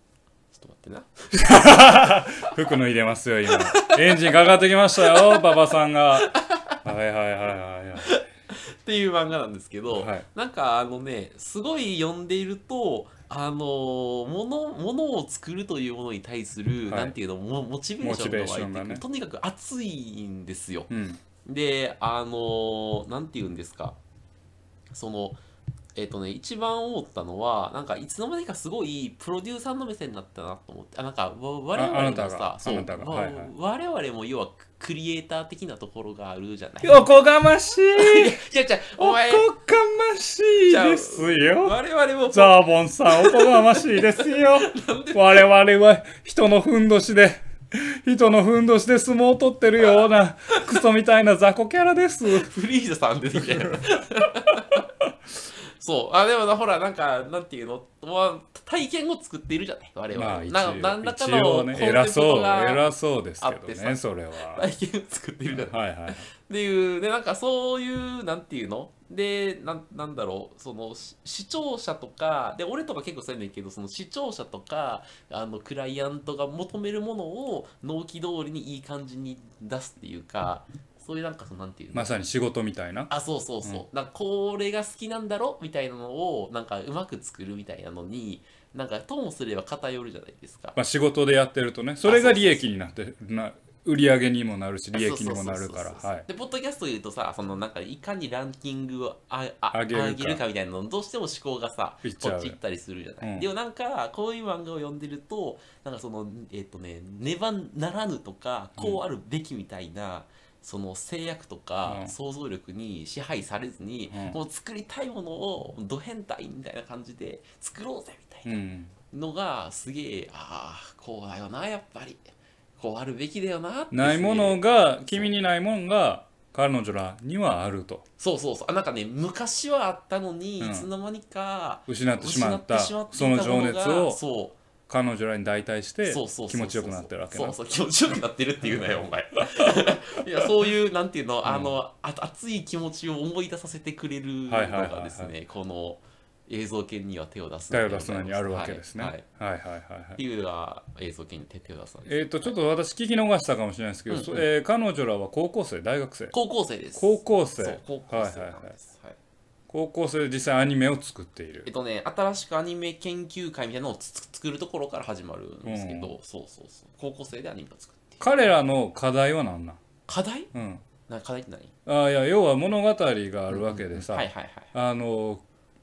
ちょっと待って服の入れますよ今エンジンかかってきましたよ 馬場さんがはいはいはいはいはいな。っていう漫画なんですけど、はいなんかあのね、すごい読んでいると、あのー、もの、ものを作るというものに対する、はいなんていうの、もモチベーションがモチベ湧いーショてくンる、がねとにかく熱いんですよ。 うんで、あのー、なんていうんですか。その、えっ、とね、一番思ったのは、なんかいつの間にかすごいプロデューサーの目線になったなと思って、あ、なんかわ我ああ々なたもさが、そう、あなたがわはいはい我々も要はクリエイター的なところがあるじゃない。おこがましいいやじゃおおこが前ましいですよ我々もザーボンさん、おこがましいです よ。我々は人のふんどしで、人のふんどしで相撲を取ってるような、クソみたいな雑魚キャラです。フリーザさ ん出てきたよそうあでもなほらなんかなんていうの、まあ、体験を作っているじゃない我々、まあ一な応何らか一のコ応ンね、セ偉プそトう、が偉そうですあっけてどね、さそれは。体験を作っているじゃない はいはい。っていうでなんかそういうなんていうのでなんなんだろうそのし視聴者とかで俺とか結構そうやねんけどその視聴者とかあのクライアントが求めるものを納期通りにいい感じに出すっていうかそういうなんかそのなんていうの、まさに仕事みたいな。あそうそうそう、なんかこれが好きなんだろみたいなのをなんかうまく作るみたいなのになんかともすれば偏るじゃないですか。まあ仕事でやってるとね、それが利益になって、な売り上げにもなるし、利益にもなるかそら。うそうそうそうはい。でポッドキャストで言うとさそのなんかいかにランキングをああ上げるか上げるかみたいなのどうしても思考がさいっちこゃうっち行ったりするじゃない、うんでもなんかこういう漫画を読んでるとなんかそのえっ、とねねばならぬとかこうあるべきみたいな、その制約とかうん想像力に支配されずに、うんもう作りたいものをド変態みたいな感じで作ろうぜみたいなうん。のがすげえああこうだよなやっぱりこうあるべきだよなってないもすげえのが、君にないものが、彼女らにはあると。そうそうそうあなんかね昔はあったのに、うんいつの間にか失ってしまった、失ってしそまのっていた情もの熱がを。そう彼女らに代替してそうそうそうそう気持ちよくなってるわけなそうそう気持ちよくなってるっていうなよお前 いやそういうなんていうのあの、あ熱い気持ちを思い出させてくれるのはいはいはいはいがですねこの映像犬には手を出すな頼り出すのにあるわけですね、はいははいいっ、はいはいはいていうのが映像犬に手を出すなんですえっ、とちょっと私聞き逃したかもしれないですけど、うんうんそえー彼女らは高校生大学生高校生です高校生そう高校生はいなはいんはいです、はい高校生で実際アニメを作っていえるっとね、新しくアニメ研究会みたいなのをつつ作るところから始まるんですけど、そうそうそう高校生でアニメを作っている彼らの課題は何なん、課題うん、な課題って何あーいや要は物語があるわけでさ、はいはいはいあの